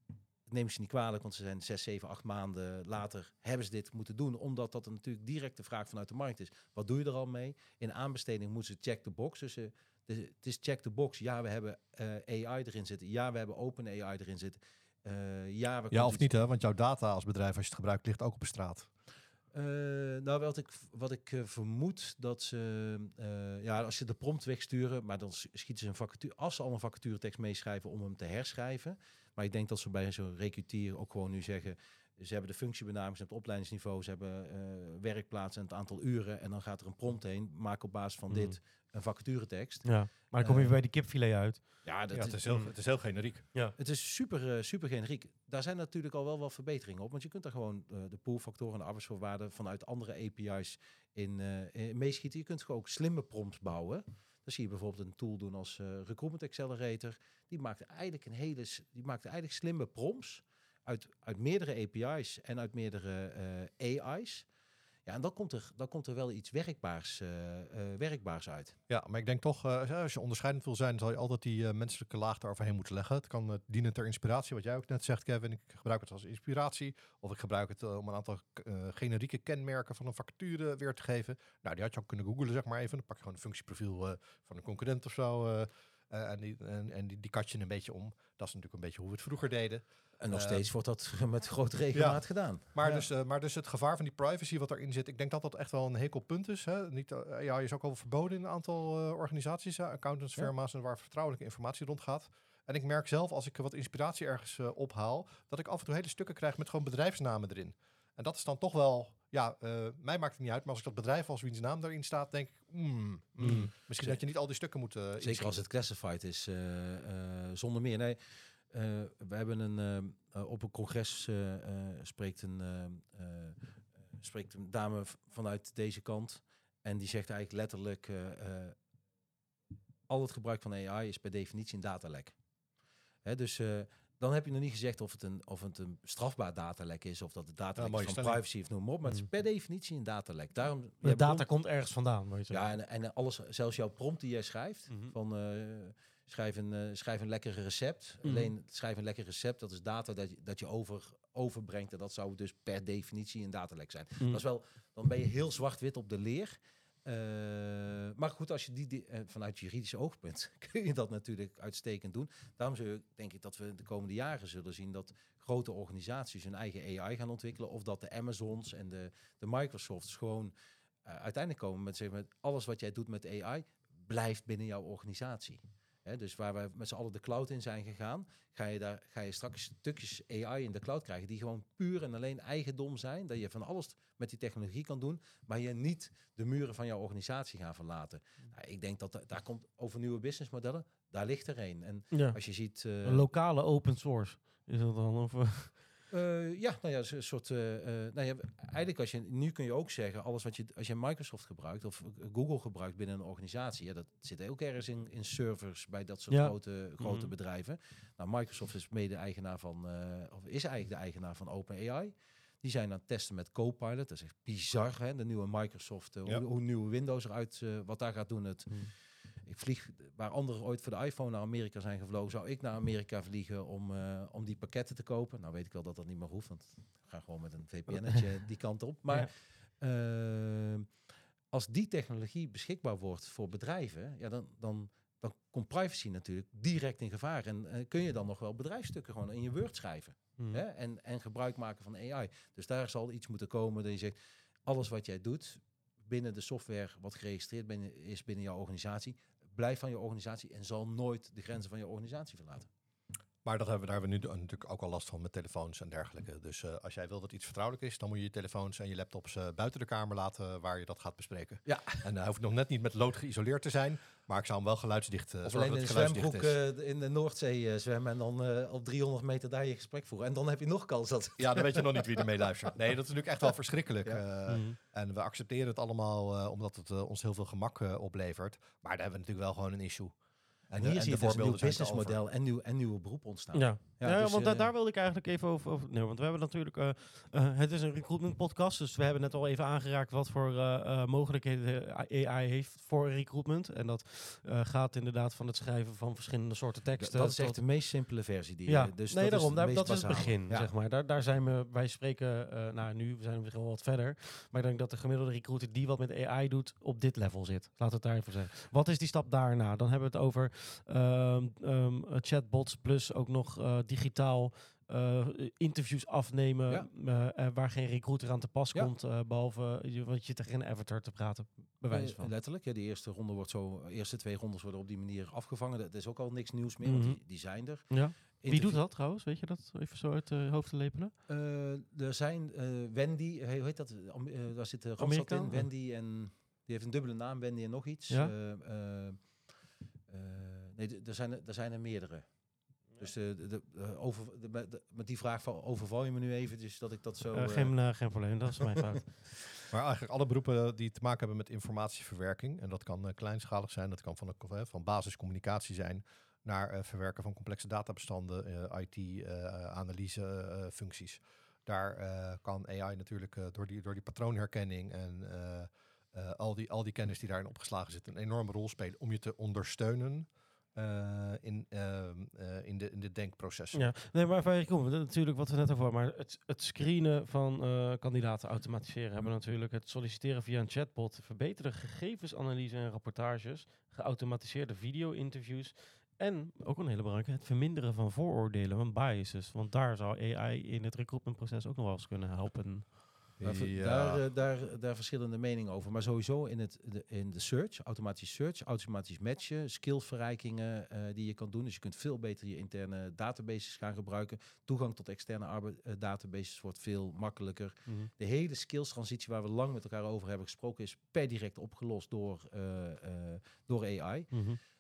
neem ze niet kwalijk, want ze zijn zes, zeven, acht maanden later hebben ze dit moeten doen, omdat dat natuurlijk direct de vraag vanuit de markt is. Wat doe je er al mee? In aanbesteding moeten ze check the box. Dus eh, het is check the box. Ja, we hebben eh, AI erin zitten. Ja, we hebben open AI erin zitten. Eh, ja, we Ja, of iets- niet, hè? Want jouw data als bedrijf, als je het gebruikt, ligt ook op de straat. Nou, wat ik, wat ik vermoed dat ze, ja, als ze de prompt wegsturen, maar dan schieten ze een vacature, als ze al een vacaturetekst meeschrijven om hem te herschrijven. Maar ik denk dat ze bij zo'n recrutier ook gewoon nu zeggen, ze hebben de functiebenaming, ze hebben het opleidingsniveau, ze hebben eh, werkplaats en het aantal uren en dan gaat er een prompt heen, maak op basis van Mhm. dit een vacaturetekst. Ja, maar dan kom je Eh, bij die kipfilet uit. Ja, dat Ja, het, is, is heel, het is heel generiek. het is super, eh, super generiek. Daar zijn natuurlijk al wel wat verbeteringen op. Want je kunt daar gewoon eh, de poolfactoren en de arbeidsvoorwaarden vanuit andere API's in, eh, in meeschieten. Je kunt gewoon ook slimme prompts bouwen. Dan zie je bijvoorbeeld een tool doen als eh, Recruitment Accelerator. Die maakt eigenlijk een hele, die maakt eigenlijk slimme prompts. uit, uit meerdere API's en uit meerdere eh, AI's. Ja, en dan komt er, dan komt er wel iets werkbaars, eh, eh, werkbaars uit. Ja, maar ik denk toch, eh, als je onderscheidend wil zijn, zal je altijd die menselijke laag eroverheen moeten leggen. Het kan dienen ter inspiratie, wat jij ook net zegt, Kevin. Ik gebruik het als inspiratie. Of ik gebruik het om een aantal generieke kenmerken van een vacature weer te geven. Nou, die had je ook kunnen googlen, zeg maar even. Dan pak je gewoon een functieprofiel van een concurrent of zo. Eh, en die, en, en die, die kat je een beetje om. Dat is natuurlijk een beetje hoe we het vroeger deden. En nog Eh, steeds wordt dat met grote regelmaat gedaan. Maar, Ja. dus, eh, maar dus het gevaar van die privacy wat erin zit, ik denk dat dat echt wel een hekel punt is. Hè? Niet, ja, je is ook al verboden in een aantal eh, organisaties, hè? accountantsfirma's en waar vertrouwelijke informatie rondgaat. En ik merk zelf, als ik wat inspiratie ergens eh, ophaal, dat ik af en toe hele stukken krijg met gewoon bedrijfsnamen erin. En dat is dan toch wel, ja, eh, mij maakt het niet uit, maar als ik dat bedrijf als wiens naam daarin staat, denk ik, hmm, hmm, Mm. misschien dat je niet al die stukken moet. eh, Zeker inschieten. als het classified is, eh, zonder meer. Nee, we hebben een, op een congres spreekt, een, spreekt een dame vanuit deze kant. En die zegt eigenlijk letterlijk, al het gebruik van AI is per definitie een datalek. Hè, dus dan heb je nog niet gezegd of het een, of het een strafbaar datalek is, of dat het datalek is van stelling. privacy of noem maar op. Maar het is Mm. per definitie een datalek. Daarom, De data komt ergens vandaan, weet je. ja, en, en alles, zelfs jouw prompt die jij schrijft, Mhm. van eh, schrijf, een, eh, schrijf een lekker recept. Mhm. Alleen schrijf een lekker recept, dat is data dat je, dat je over, overbrengt. En dat zou dus per definitie een datalek zijn. Mm. Dat is wel, dan ben je heel zwart-wit op de leer. Eh, maar goed, als je die, eh, vanuit juridisch oogpunt kun je dat natuurlijk uitstekend doen. Daarom zul denk ik dat we de komende jaren zullen zien dat grote organisaties hun eigen AI gaan ontwikkelen. Of dat de Amazons en de, de Microsofts gewoon eh, uiteindelijk komen met, zeg maar, alles wat jij doet met AI blijft binnen jouw organisatie. Hè, dus waar we met z'n allen de cloud in zijn gegaan, ga je, daar, ga je straks stukjes AI in de cloud krijgen die gewoon puur en alleen eigendom zijn. Dat je van alles met die technologie kan doen, maar je niet de muren van jouw organisatie gaan verlaten. Nou, ik denk dat da- daar komt over nieuwe businessmodellen, daar ligt er een. En Ja. als je ziet... eh, Een lokale open source. Is dat dan? Of, eh, eh, ja, nou ja, een soort. eh, nou ja, eigenlijk als je nu kun je ook zeggen, alles wat je als je Microsoft gebruikt of Google gebruikt binnen een organisatie, ja, dat zit ook ergens in, in servers bij dat soort Ja. grote, grote Mhm. bedrijven. Nou, Microsoft is mede-eigenaar van, of is eigenlijk de eigenaar van OpenAI. Die zijn aan het testen met Copilot. Dat is echt bizar, hè? De nieuwe Microsoft, Ja. hoe, hoe nieuwe Windows eruit, wat daar gaat doen. Het, Mhm. Ik vlieg, waar anderen ooit voor de iPhone naar Amerika zijn gevlogen, zou ik naar Amerika vliegen om, eh, om die pakketten te kopen. Nou weet ik wel dat dat niet meer hoeft, want ik ga gewoon met een VPN-netje die kant op. Maar Ja. eh, als die technologie beschikbaar wordt voor bedrijven, ja, dan, dan, dan komt privacy natuurlijk direct in gevaar. En eh, kun je dan nog wel bedrijfsstukken gewoon in je Word schrijven. mm. Hè? En, en gebruik maken van AI. Dus daar zal iets moeten komen dat je zegt, alles wat jij doet binnen de software wat geregistreerd binnen, is binnen jouw organisatie, blijf van je organisatie en zal nooit de grenzen van je organisatie verlaten. Maar dat hebben, daar hebben we nu natuurlijk ook al last van met telefoons en dergelijke. Dus eh, als jij wil dat iets vertrouwelijk is, dan moet je je telefoons en je laptops eh, buiten de kamer laten waar je dat gaat bespreken. Ja. En hij hoeft nog net niet met lood geïsoleerd te zijn, maar ik zou hem wel geluidsdicht uh, Of alleen in een zwembroek uh, in de Noordzee uh, zwemmen en dan uh, op 300 meter daar je gesprek voeren. En dan heb je nog kans dat... Ja, dan weet je nog niet wie er mee luistert. Nee, dat is natuurlijk echt wel verschrikkelijk. Ja. Uh, Mm. En we accepteren het allemaal uh, omdat het uh, ons heel veel gemak uh, oplevert. Maar daar hebben we natuurlijk wel gewoon een issue. En, hier zie je dus een nieuw businessmodel en, nieuw, en nieuwe beroep ontstaan. Ja, ja, ja dus, want da eh, daar wilde ik eigenlijk even over, over nee, want we hebben natuurlijk, uh, uh, het is een recruitment podcast, dus we hebben net al even aangeraakt wat voor uh, mogelijkheden AI heeft voor recruitment. En dat gaat inderdaad van het schrijven van verschillende soorten teksten. Dat is echt de meest simpele versie. Die, ja, dus nee, dat daarom, is daar, dat is het begin, Ja. zeg maar. Daar, daar zijn we, wij spreken, nou nu zijn we wel wat verder, maar ik denk dat de gemiddelde recruiter die wat met AI doet, op dit level zit. Laat het daar even zeggen. Wat is die stap daarna? Dan hebben we het over um, um, chatbots plus ook nog digitaal uh, interviews afnemen Ja. uh, waar geen recruiter aan te pas Ja. komt, uh, behalve je, want je tegen een avatar te praten, bewijs Eh, van. letterlijk, ja, de eerste ronde wordt zo, de eerste twee rondes worden op die manier afgevangen. Dat is ook al niks nieuws meer, want Mhm. die, die zijn er. Ja. Wie doet dat trouwens? Weet je dat even zo uit het hoofd te lepelen? Eh, er zijn eh, Wendy, eh, hoe heet dat? Eh, daar zit de Amerikaan? in. Wendy en die heeft een dubbele naam, Wendy en nog iets. Ja? Eh, eh, eh, nee, er zijn er, er zijn er meerdere. Dus de, de, de, over, de, de- met die vraag van overval je me nu even, dus dat ik dat zo. Eh, eh, geen, uh, geen probleem, dat is mijn fout. Maar eigenlijk alle beroepen die te maken hebben met informatieverwerking. En dat kan uh, kleinschalig zijn, dat kan van, de, van basiscommunicatie zijn. naar eh, verwerken van complexe databestanden, IT-analyse-functies. Daar eh, kan AI natuurlijk eh, door, die, door die patroonherkenning en eh, eh, al, die, al die kennis die daarin opgeslagen zit, een enorme rol spelen om je te ondersteunen eh, in, ehm, eh, in, de, in de denkprocessen. Ja, nee, maar even komen. Natuurlijk wat we net hadden, maar het, het screenen van eh, kandidaten automatiseren hebben natuurlijk het solliciteren via een chatbot, verbeterde gegevensanalyse en rapportages, geautomatiseerde video-interviews en ook een hele belangrijke, het verminderen van vooroordelen, van biases. Want daar zou AI in het recruitmentproces ook nog wel eens kunnen helpen. Daar, ver- Ja. daar, eh, daar, daar verschillende meningen over. Maar sowieso in, het, de, in de search, automatisch search, automatisch matchen, skillsverrijkingen eh, die je kan doen. Dus je kunt veel beter je interne databases gaan gebruiken. Toegang tot externe eh, databases wordt veel makkelijker. De hele skills-transitie waar we lang met elkaar over hebben gesproken is per direct opgelost door, door AI.